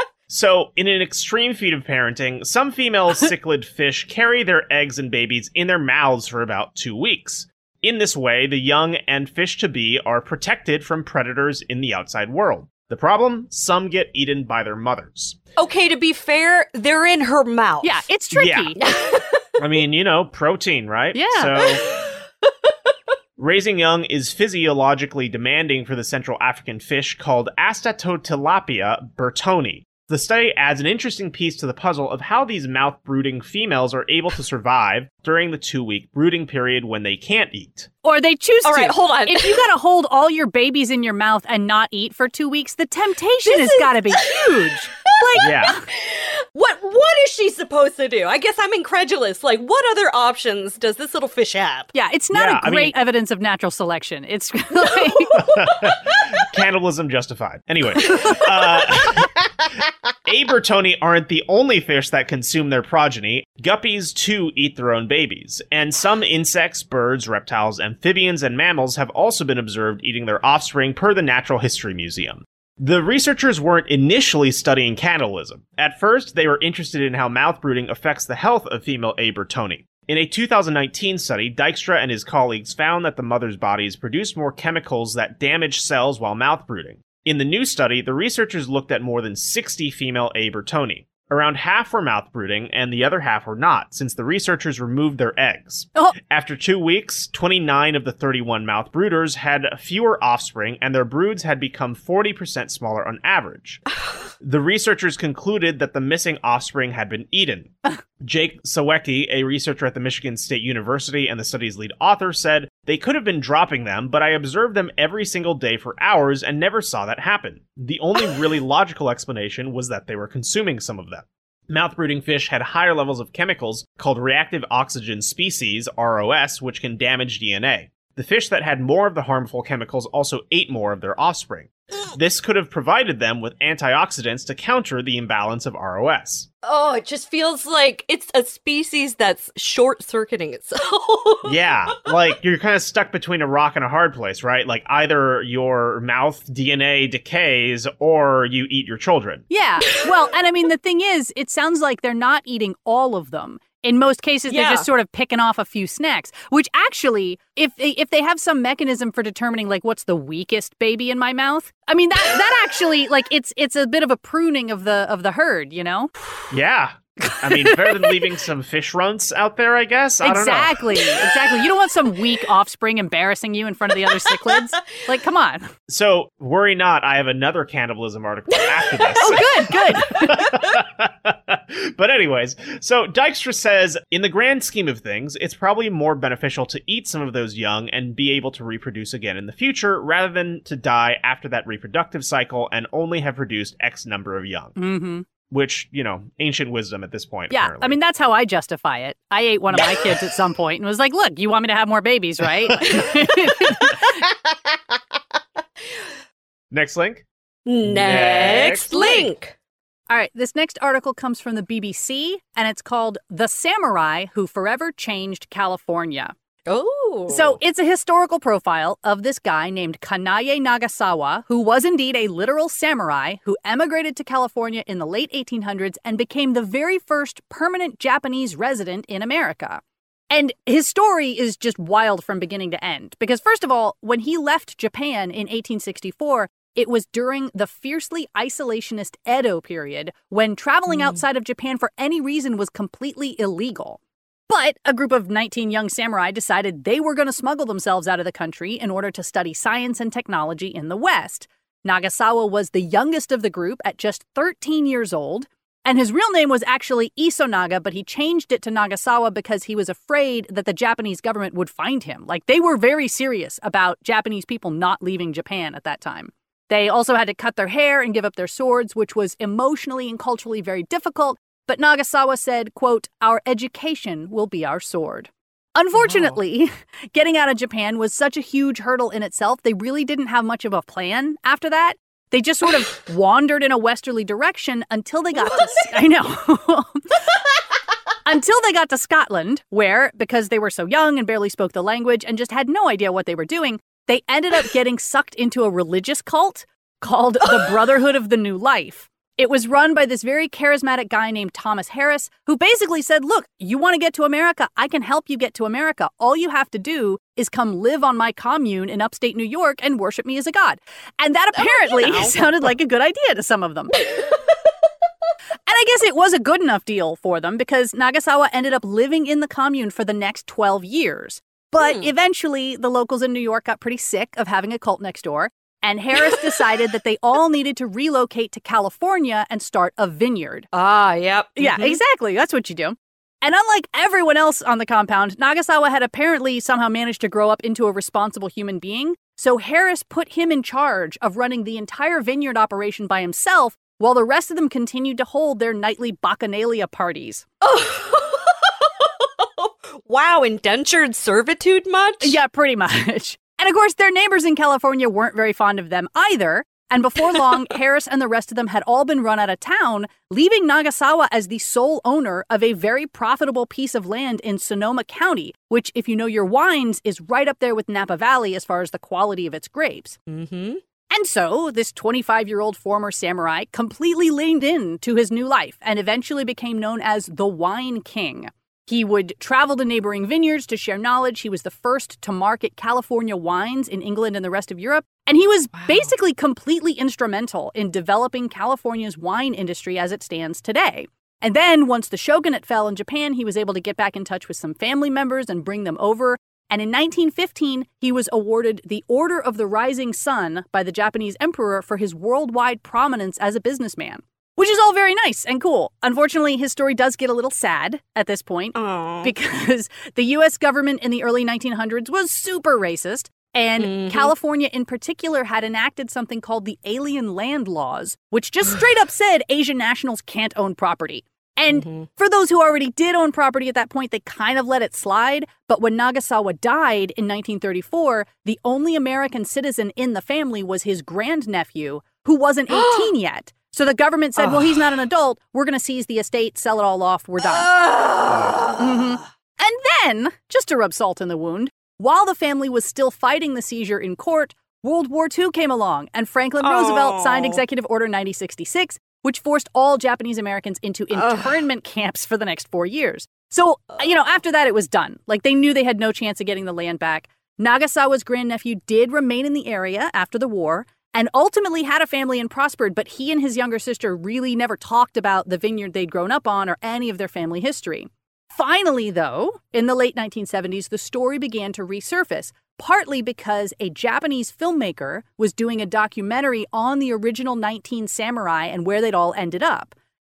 So, in an extreme feat of parenting, some female cichlid fish carry their eggs and babies in their mouths for about two weeks. In this way, the young and fish to be are protected from predators in the outside world. The problem? Some get eaten by their mothers. Okay, to be fair, they're in her mouth. yeah, it's tricky. Yeah. I mean, you know, protein, right? Yeah. So, raising young is physiologically demanding for the Central African fish called Astatotilapia burtoni. The study adds an interesting piece to the puzzle of how these mouth brooding females are able to survive during the two week brooding period when they can't eat. Or they choose All to. right, hold on. If you gotta hold all your babies in your mouth and not eat for two weeks, the temptation This has is- gotta be huge. Like, Yeah. What what is she supposed to do? I guess I'm incredulous. Like, what other options does this little fish have? yeah, it's not Yeah, a I great mean- evidence of natural selection. It's like, Cannibalism justified. Anyway, uh, A. burtoni aren't the only fish that consume their progeny. Guppies too eat their own babies, and some insects, birds, reptiles, amphibians, and mammals have also been observed eating their offspring per the Natural History Museum. The researchers weren't initially studying cannibalism. At first, they were interested in how mouth brooding affects the health of female A. burtoni. In a 2019 study, Dijkstra and his colleagues found that the mother's bodies produced more chemicals that damage cells while mouth brooding. In the new study, the researchers looked at more than 60 female A. burtoni. Around half were mouth brooding, and the other half were not, since the researchers removed their eggs. Oh. After two weeks, 29 of the 31 mouth brooders had fewer offspring, and their broods had become 40% smaller on average. the researchers concluded that the missing offspring had been eaten. Jake Sawecki, a researcher at the Michigan State University and the study's lead author, said, They could have been dropping them, but I observed them every single day for hours and never saw that happen. The only really logical explanation was that they were consuming some of them. Mouth brooding fish had higher levels of chemicals called reactive oxygen species, ROS, which can damage DNA. The fish that had more of the harmful chemicals also ate more of their offspring. This could have provided them with antioxidants to counter the imbalance of ROS. Oh, it just feels like it's a species that's short circuiting itself. yeah, like you're kind of stuck between a rock and a hard place, right? Like either your mouth DNA decays or you eat your children. yeah. Well, and I mean, the thing is, it sounds like they're not eating all of them. In most cases, they're just sort of picking off a few snacks. Which actually, if they, if they have some mechanism for determining like what's the weakest baby in my mouth, I mean that that actually like it's it's a bit of a pruning of the of the herd, you know? Yeah. I mean, better than leaving some fish runts out there, I guess. I don't know. exactly, exactly. You don't want some weak offspring embarrassing you in front of the other cichlids. Like, come on. So, worry not, I have another cannibalism article after this. Oh, good, good. but anyways, so Dijkstra says, in the grand scheme of things, it's probably more beneficial to eat some of those young and be able to reproduce again in the future, rather than to die after that reproductive cycle and only have produced X number of young. hmm Which, you know, ancient wisdom at this point. Yeah, apparently. I mean that's how I justify it. I ate one of my kids at some point and was like, "Look, you want me to have more babies, right?" Next link. Next Next link. All right, this next article comes from the BBC and it's called "The Samurai Who Forever Changed California." Oh. So it's a historical profile of this guy named Kanaye Nagasawa, who was indeed a literal samurai who emigrated to California in the late 1800s and became the very first permanent Japanese resident in America. And his story is just wild from beginning to end. Because, first of all, when he left Japan in 1864, it was during the fiercely isolationist Edo period when traveling mm. outside of Japan for any reason was completely illegal. But a group of 19 young samurai decided they were going to smuggle themselves out of the country in order to study science and technology in the West. Nagasawa was the youngest of the group at just 13 years old, and his real name was actually Isonaga, but he changed it to Nagasawa because he was afraid that the Japanese government would find him. Like, they were very serious about Japanese people not leaving Japan at that time. They also had to cut their hair and give up their swords, which was emotionally and culturally very difficult. But Nagasawa said, quote, Our education will be our sword. Unfortunately, getting out of Japan was such a huge hurdle in itself, they really didn't have much of a plan after that. They just sort of wandered in a westerly direction until they got to. I know. until they got to Scotland, where, because they were so young and barely spoke the language and just had no idea what they were doing, they ended up getting sucked into a religious cult called the Brotherhood of the New Life. It was run by this very charismatic guy named Thomas Harris, who basically said, Look, you want to get to America? I can help you get to America. All you have to do is come live on my commune in upstate New York and worship me as a god. And that apparently know. sounded like a good idea to some of them. And I guess it was a good enough deal for them because Nagasawa ended up living in the commune for the next 12 years. But Hmm. eventually, the locals in New York got pretty sick of having a cult next door. And Harris decided that they all needed to relocate to California and start a vineyard. Ah, yep. Yeah, Mhm. exactly. That's what you do. And unlike everyone else on the compound, Nagasawa had apparently somehow managed to grow up into a responsible human being. So Harris put him in charge of running the entire vineyard operation by himself, while the rest of them continued to hold their nightly bacchanalia parties. wow, indentured servitude much? Yeah, pretty much. And of course, their neighbors in California weren't very fond of them either. And before long, Harris and the rest of them had all been run out of town, leaving Nagasawa as the sole owner of a very profitable piece of land in Sonoma County, which, if you know your wines, is right up there with Napa Valley as far as the quality of its grapes. Mm-hmm. And so, this 25 year old former samurai completely leaned in to his new life and eventually became known as the Wine King. He would travel to neighboring vineyards to share knowledge. He was the first to market California wines in England and the rest of Europe. And he was Wow. basically completely instrumental in developing California's wine industry as it stands today. And then, once the shogunate fell in Japan, he was able to get back in touch with some family members and bring them over. And in 1915, he was awarded the Order of the Rising Sun by the Japanese emperor for his worldwide prominence as a businessman, which is all very nice and cool. Unfortunately, his story does get a little sad at this point Oh. because the US government in the early 1900s was super racist. And Mhm. California, in particular, had enacted something called the Alien Land Laws, which just straight up said Asian nationals can't own property. And Mhm. for those who already did own property at that point, they kind of let it slide. But when Nagasawa died in 1934, the only American citizen in the family was his grandnephew, who wasn't 18 yet. So the government said, well, he's not an adult. We're going to seize the estate, sell it all off. We're done. Ah. And then, just to rub salt in the wound, while the family was still fighting the seizure in court, World War II came along, and Franklin Roosevelt signed Oh. Executive Order 9066, which forced all Japanese Americans into internment camps for the next four years. So, you know, after that, it was done. Like, they knew they had no chance of getting the land back. Nagasawa's grandnephew did remain in the area after the war and ultimately had a family and prospered, but he and his younger sister really never talked about the vineyard they'd grown up on or any of their family history. Finally, though, in the late 1970s, the story began to resurface, partly because a Japanese filmmaker was doing a documentary on the original 19 samurai and where they'd all ended up.